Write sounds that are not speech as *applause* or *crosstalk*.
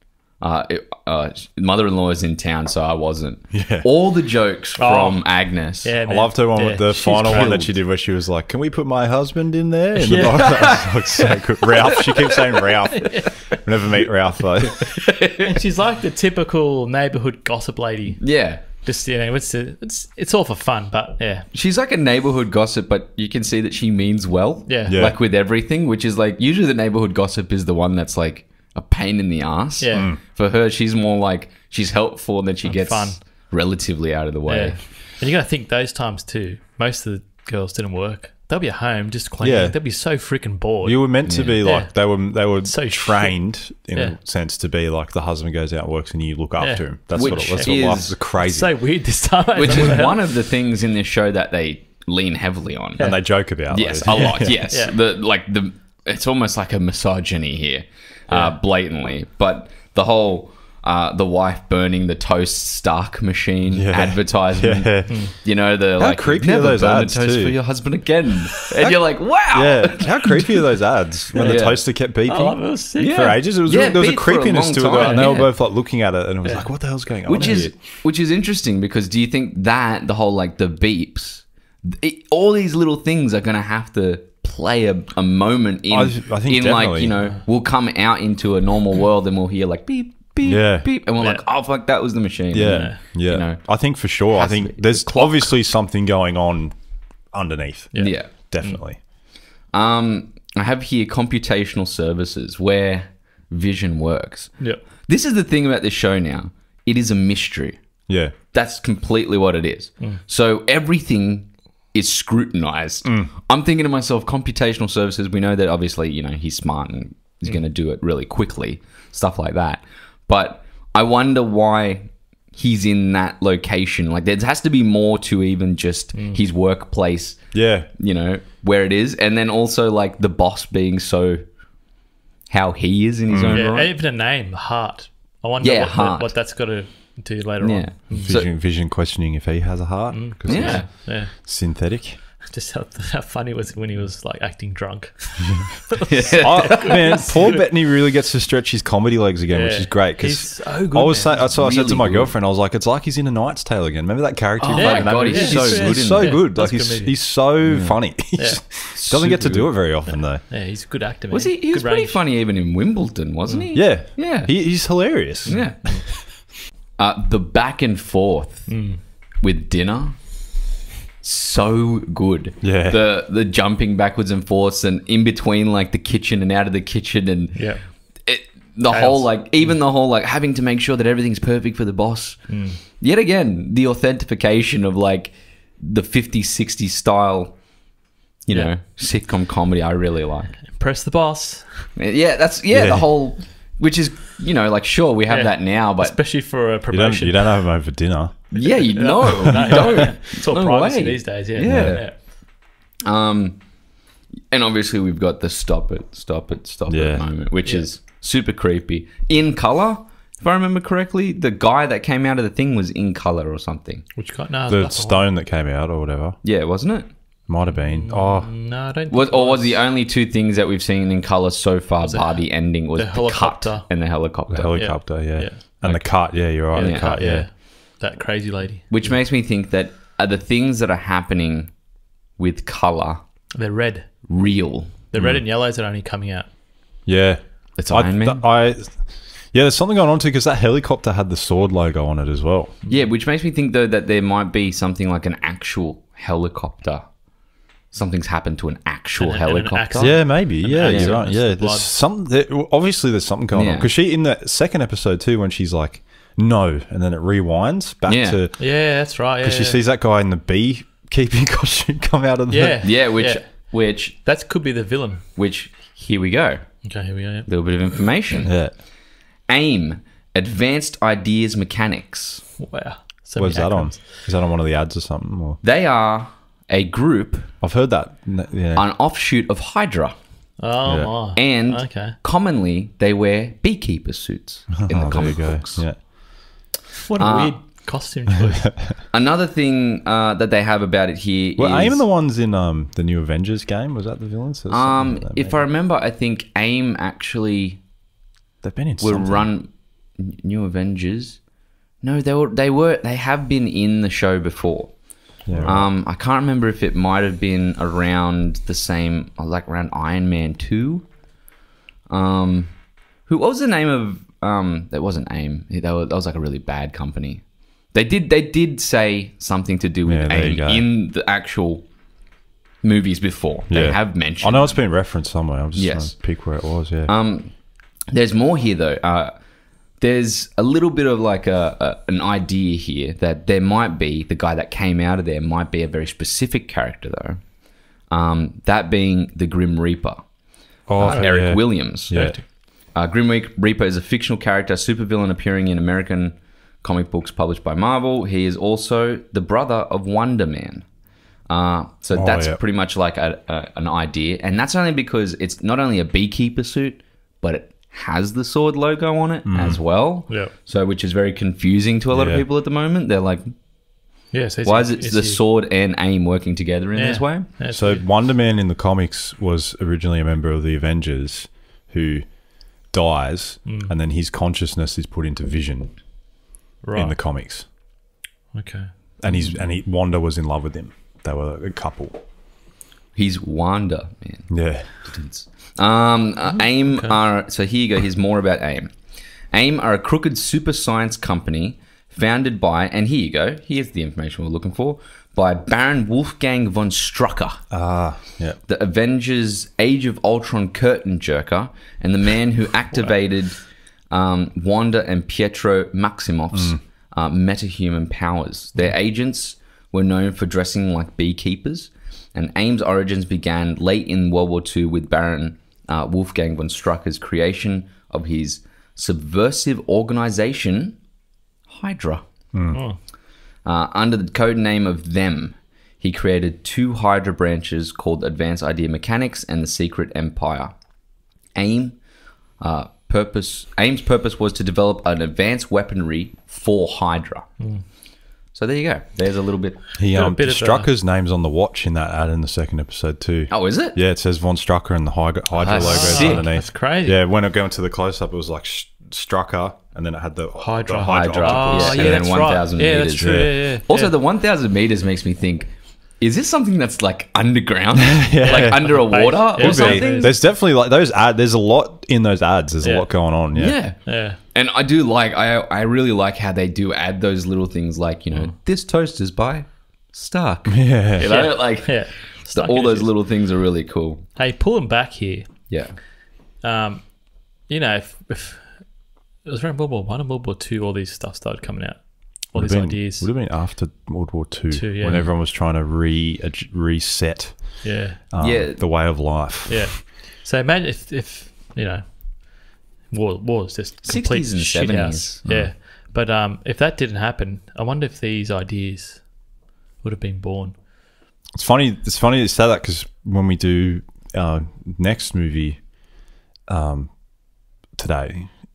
Uh, it, uh, mother-in-law is in town, so I wasn't. Yeah. All the jokes Oh. from Agnes. Yeah, I loved her one Yeah, with the she's final one that she did where she was like, "Can we put my husband in there?" In the Yeah. box? *laughs* That was so good. Ralph. She keeps saying Ralph. *laughs* We never meet Ralph though. *laughs* And she's like the typical neighborhood gossip lady. yeah. Just you know, it's it's it's all for fun, but yeah, She's like a neighborhood gossip, but you can see that she means well. Yeah. Yeah. Like with everything, which is like usually the neighborhood gossip is the one that's like a pain in the ass. Yeah. Mm. For her, she's more like she's helpful and then she gets fun. relatively out of the way. yeah. And you got to think those times too. Most of the girls didn't work. They'll be at home just cleaning. Yeah. They'll be so freaking bored. You were meant to be Yeah. like they were. They were So shit. trained in Yeah. a sense to be like the husband goes out and works and you look after him. That's what. Which It, that's what is life is crazy. so weird this time. Which is *laughs* one of the things in this show that they lean heavily on. and they joke about. Yes, it. a lot. Yes, Yeah. the like the it's almost like a misogyny here, uh, blatantly. But the whole uh, the wife burning the toast Stark machine Yeah. advertisement. Yeah. You know the like creepy are never those burn ads the toast too? for your husband again, *laughs* and you're like, wow, Yeah, how creepy are those ads *laughs* when the toaster kept beeping? I love it. It was sick. Yeah. for ages. It was Yeah, there was a beat for a creepiness long to it, time, and they were both like looking at it, and it was like, "What the hell's going on?" which here? is which is interesting because do you think that the whole like the beeps, it, all these little things are going to have to play a, a moment in I- I think in like you know we'll come out into a normal world and we'll hear like beep beep Yeah. beep and we're Yeah. like oh fuck that was the machine yeah, yeah. you know I think for sure. I think there's The obviously something going on underneath. yeah, definitely. um I have here computational services where vision works Yeah. this is the thing about this show now it is a mystery Yeah, That's completely what it is. So everything is scrutinized. Mm. I'm thinking to myself, computational services, we know that obviously, you know, he's smart and he's mm. going to do it really quickly, stuff like that. But I wonder why he's in that location. Like there has to be more to even just mm. his workplace, yeah, you know, where it is. And then also like the boss being so how he is in his own Yeah, right. even a name, Hart. I wonder Yeah, what, Hart. what that's got to do later Yeah. on. So, vision, vision questioning if he has a heart mm. because yeah. Yeah. synthetic. *laughs* Just how, how funny was it when he was like acting drunk? *laughs* Oh, *laughs* man, Paul Bettany really gets to stretch his comedy legs again, which is great. Because so. I was man. saying, that's what I said to my good. girlfriend. I was like, it's like he's in a Knight's Tale again. Remember that character? Oh he my that God, he's he's so so, good he's so good. Yeah, Like he's he's so funny. He Yeah. doesn't get to do it very often though. yeah, he's a good actor. Man. Was he? He was Good pretty range. funny even in Wimbledon, wasn't he? Yeah, Yeah. He, he's hilarious. Yeah. Uh, the back and forth hmm. with dinner, so good. Yeah. The the jumping backwards and forths and in between like the kitchen and out of the kitchen and Yeah. it, the Chaos. whole like hmm. even the whole like having to make sure that everything's perfect for the boss. Hmm. Yet again, the authentication of like the 50s, 60s style, you Yeah. know, sitcom comedy I really like. Press the boss, Yeah, that's yeah, Yeah. the whole which is you know like sure we have Yeah. that now, but especially for a You don't promotion. you don't have them over dinner. yeah, you *laughs* know, No, you don't. *laughs* It's all No privacy way. these days. Yeah. Yeah. Um, and obviously we've got the stop it, stop it, stop Yeah. it moment, which Yeah. is super creepy. In color, if I remember correctly, the guy that came out of the thing was in color or something. Which got no The black and stone that came out or whatever Yeah, wasn't it? Might have been. Mm, oh. No, I don't. Was, think or was the only two things that we've seen in color so far, bar the ending, was the the, helicopter. cut and the helicopter, the helicopter. Yeah, Yeah. and the cut. Yeah, you're right. Yeah. the cut. Yeah. that crazy lady. which makes me think that are the things that are happening with color They're red. real? The red mm. and yellows are only coming out. Yeah. It's I, Iron Man. th- I, yeah, there's something going on too because that helicopter had the sword logo on it as well. Yeah, which makes me think though that there might be something like an actual helicopter. Something's happened to an actual And- and an helicopter. accident. Yeah, maybe. Yeah, you're right. Yeah, the blood. there's some. There, obviously, there's something going on because she in the second episode too, when she's like, "No," and then it rewinds back Yeah. to Yeah, that's right. Yeah, because she yeah. sees that guy in the bee keeping *laughs* costume come out of the. Yeah, Yeah, which which that could be the villain. which here we go. Okay, here we go. yeah. A little bit of information. yeah. AIM, Advanced Ideas Mechanics. Wow. So Where's many that on? Is that on one of the ads or something? Or They are a group, I've heard that. N- Yeah. an offshoot of Hydra, Oh Yeah. my. and okay. commonly they wear beekeeper suits *laughs* in the oh, there comic books. Yeah. What a Uh, weird costume choice. *laughs* Another thing uh, that they have about it here is Well, AIM the ones in um the new Avengers game was that the villains? There's something um, like that, if maybe. I remember, I think AIM actually they've been in were something. run New Avengers. No, they were they were they have been in the show before. Yeah. Um, I can't remember if it might have been around the same, uh, like around Iron Man two. Um, who what was the name of um? That wasn't AIM. That was, that was like a really bad company. They did they did say something to do with Yeah, AIM in the actual movies before. They have mentioned. I know it's been referenced somewhere. I'm just Yes. trying to pick where it was. Yeah. Um, there's more here though. Uh, there's a little bit of like a, a an idea here that there might be the guy that came out of there might be a very specific character though. Um, that being the Grim Reaper, oh, uh, Eric yeah. Williams. Yeah. Uh, Grim Reaper is a fictional character, supervillain appearing in American comic books published by Marvel. He is also the brother of Wonder Man. Uh, so Oh, that's yeah. pretty much like a, a, an idea, and that's only because it's not only a beekeeper suit, but it has the sword logo on it as well. Yeah. So, which is very confusing to a lot Mm. Yeah. of people at the moment. They're like, Yeah. So it's- "Why is it the you. sword and aim working together in Yeah. this way?" That's So weird. Wonder Man in the comics was originally a member of the Avengers who dies, Hmm. and then his consciousness is put into Vision right. in the comics, okay. and he's and he Wanda was in love with him. They were a couple. He's Wanda, man. Yeah. Um, uh, Oh, AIM are so here you go. Here's more about AIM. AIM are a crooked super science company founded by, and here you go. Here's the information we're looking for by Baron Wolfgang von Strucker, Ah. Yeah. the Avengers Age of Ultron curtain jerker, and the man who *laughs* activated um, Wanda and Pietro Maximoff's uh, metahuman powers. Their agents were known for dressing like beekeepers, and AIM's origins began late in World War II with Baron uh, Wolfgang von Strucker's creation of his subversive organization, Hydra. Oh. Uh, under the code name of Them, he created two Hydra branches called Advanced Idea Mechanics and the Secret Empire. AIM uh, purpose AIM's purpose was to develop an advanced weaponry for Hydra. So there you go. There's a little bit. He um, bit of a- Strucker's name's on the watch in that ad in the second episode too. Oh, is it? Yeah, it says Von Strucker and the Hydra, Hydra logos sick. underneath. That's crazy. Yeah, when I go into the close up, it was like Strucker, and then it had the Hydra. the Hydra. Oh, Yeah, yeah, and then that's 1,000 right. Yeah, meters, that's true. yeah. Yeah, yeah. Also, the 1,000 meters makes me think: Is this something that's like underground, *laughs* Yeah. like under a water or Could be. something? There's definitely like those ad. There's a lot in those ads. There's Yeah. a lot going on. Yeah. yeah. yeah. And I do like I I really like how they do add those little things like, you know, this toast is by Stark. *laughs* Yeah. You know, Yeah. like Yeah. the- all those little things are really cool. Hey, pull them back here. Yeah. Um, you know, if, if it was around World War One and World War Two, all these stuff started coming out. All Would these have been, ideas. would have been after World War Two, Two, yeah. when everyone was trying to re reset Yeah. um, Yeah. the way of life. Yeah. So imagine if, if you know, war war is just complete 60s and shit 70s. house. Yeah. But um, if that didn't happen, I wonder if these ideas would have been born. It's funny. It's funny to say that because when we do our next movie, um, today,